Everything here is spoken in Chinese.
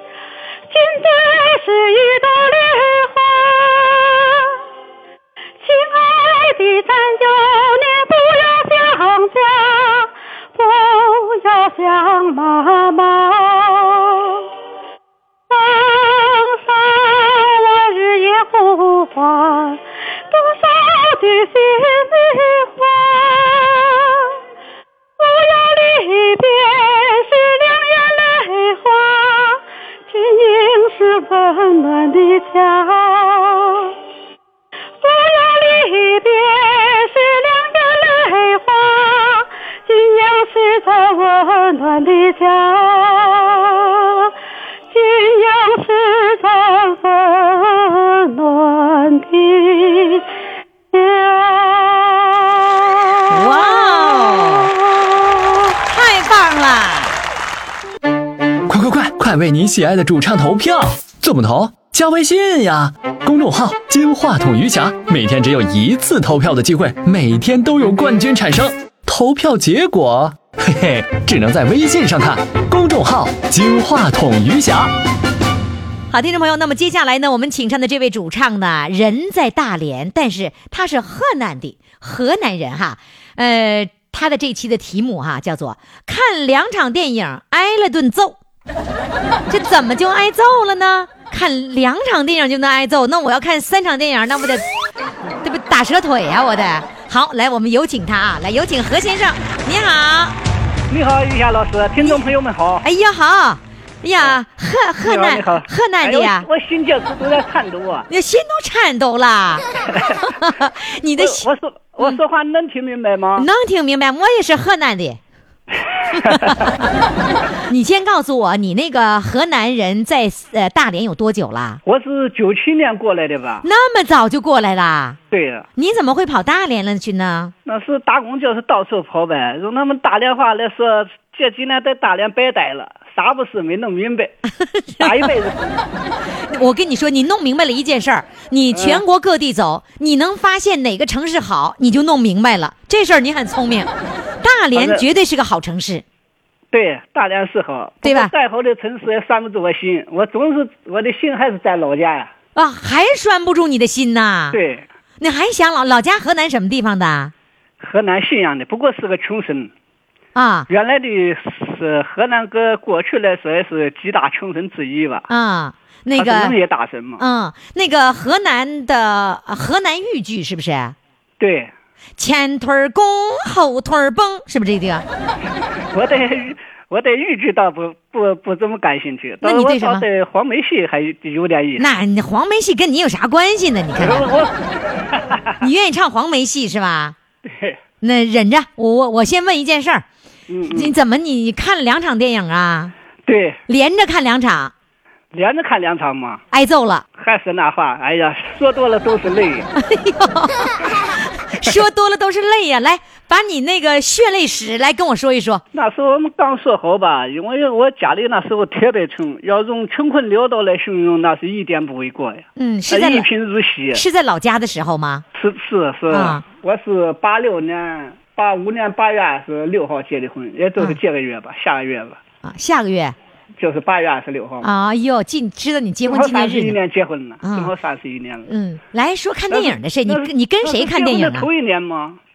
今天是一朵莲花。亲爱的，战友，你不要想家，不要想妈妈。登山了，日夜呼唤，多少的心里话。不要离别时两眼泪花，军营是温暖的家。不要离别时两眼泪花，军营是咱温暖的家。军营是咱温暖的家。哇哦！太棒了！快快快，快为你喜爱的主唱投票！怎么投？加微信呀，公众号“金话筒余霞”，每天只有 一次投票的机会，每天都有冠军产生。投票结果，嘿嘿，只能在微信上看。公众号“金话筒余霞好，听众朋友，那么接下来呢，我们请上的这位主唱呢，人在大连，但是他是河南的河南人哈，呃，他的这期的题目哈叫做“看两场电影挨了顿揍”，这怎么就挨揍了呢？看两场电影就能挨揍，那我要看三场电影，那我得对不打折腿呀、我得。好，来，我们有请他啊，来有请何先生，你好，你好，于霞老师，听众朋友们好。哎呀好，哎呀，河河你好，南你好，河南的呀、哎呦我心脚都在颤抖啊！你心都颤抖 了，你的心我说我说话能听明白吗？能听明白？我也是河南 的。你先告诉我，你那个河南人在呃大连有多久了？我是九七年过来的吧？那么早就过来啦？对呀，你怎么会跑大连了去呢？那是打工就是到处跑呗。用他们大连话来说，这几年在大连白待了，啥不是没弄 明白，打一辈子工。我跟你说，你弄明白了一件事儿，你全国各地走，嗯你能发现哪个城市好，你就弄明白了。这事儿你很聪 明，大好连的绝对是个好城市。对，大连是好，对吧不过再好的城市也拴不住我心，我总是我的心还是在老家呀。啊，还拴不住你的心呐！，对，你还想老老家河南什么地方的河南信阳的，不过是个穷省。啊原来的是河南哥，过去来说也是几大穷神之一吧。啊？那他是农个，业大神嘛。嗯，那个河南的呃河南豫剧是不是？对，前腿儿弓，后腿儿绷，是不是这 个？我对我对豫剧倒不不不怎么感兴趣，那但你是对我什么倒对黄梅戏还有点意思。那你黄梅戏跟你有啥关系呢？你看看，我 你愿意唱黄梅戏是吧？对，那忍着，我我我先问一件事儿，嗯你嗯，怎么你看了两场电影啊？对，连着看两场，连着看两场嘛，挨揍了。还是那话，哎呀，说多了都是泪。 说多了都是泪呀、来，把你那个血泪史来跟我说一说。那时候我们刚说好吧，因为我家里那时候特别穷，要用穷困潦倒来形容，那是一点不为过呀。嗯，是那在哎一老贫如洗。是在老家的时候吗？是是是，啊我是八六年八五年八月二十六号结的婚，也就是这个月吧，下个月吧，啊，下个月。就是八月二十六号嘛。哎呦，今知道你结正婚好纪念嗯三十日一呢。年结婚了，啊正好三十一年了。嗯，来说看电影的事，你那是你跟谁看电影啊那是结婚的？头一年嘛，